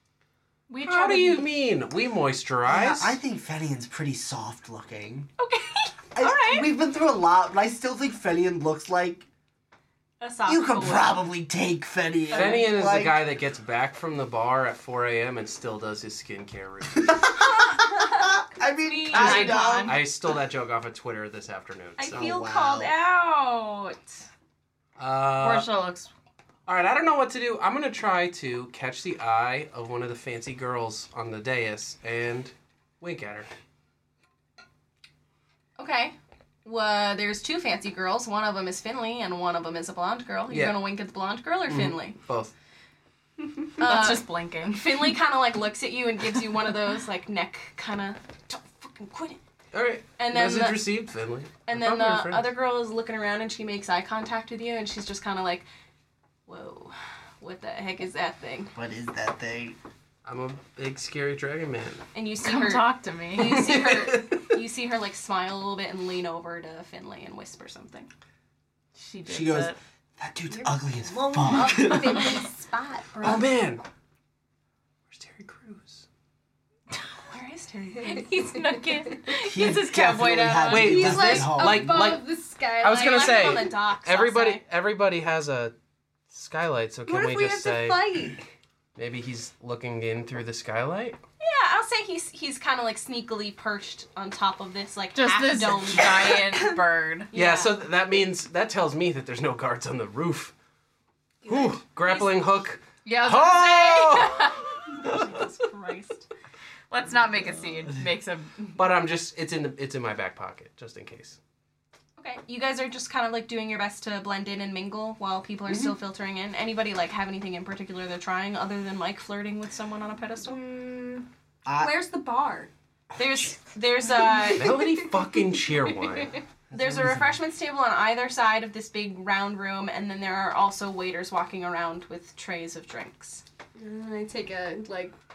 We How try do to you be- mean? We Yeah, moisturize. I think Fenian's pretty soft looking. Okay. I- All right. We've been through a lot, but I still think Fenian looks like A soft you could boy. probably take Fenian. Fenian is Like, the guy that gets back from the bar at 4 a.m. and still does his skincare routine. I mean, An kind of. icon. I stole that joke off of Twitter this afternoon. I So. feel wow. called out. uh, Portia looks. all right, I don't know what to do. I'm gonna try to catch the eye of one of the fancy girls on the dais and wink at her. Okay. Well, there's two fancy girls. One of them is Finley, and one of them is a blonde girl. You're Yeah. gonna wink at the blonde girl or Finley? Both. That's Uh, just blinking. Finley kind of like looks at you and gives you one of those like neck kind of don't fucking quit it. All right. And then message the- received, Finley. And We're then the probably friends. other girl is looking around and she makes eye contact with you and she's just kind of like, "Whoa, what the heck is that thing?" What is that thing? I'm a big scary dragon man. And you see Oh. Come her. talk to me. You see her. You see her like smile a little bit and lean over to Finley and whisper something. She did. She goes, it. That dude's ugly as fuck. spot, bro. oh man. Where's Terry Crews? Where is Terry? He's nugging. He He's his definitely cowboy dad had on. Wait, to He's does like this home. above like like the skyline. I was gonna say on the docks. I'll everybody say. everybody has a skylight, so can What we if we have just say to fight? maybe he's looking in through the skylight? Yeah, I'll say he's he's kind of like sneakily perched on top of this like Just half this dome. giant bird. Yeah, so th- that means that tells me that there's no guards on the roof. Whew, grappling hook. Yeah. I was gonna Oh! say- Christ. Let's not make a scene. Make some. but I'm just it's in the it's in my back pocket just in case. Okay, you guys are just kind of like doing your best to blend in and mingle while people are Mm-hmm. still filtering in. Anybody like have anything in particular they're trying other than like flirting with someone on a pedestal? Mm. I, Where's the bar? There's there's uh, a Melody fucking Cheerwine. there's a refreshments table on either side of this big round room, and then there are also waiters walking around with trays of drinks. Uh, I take a like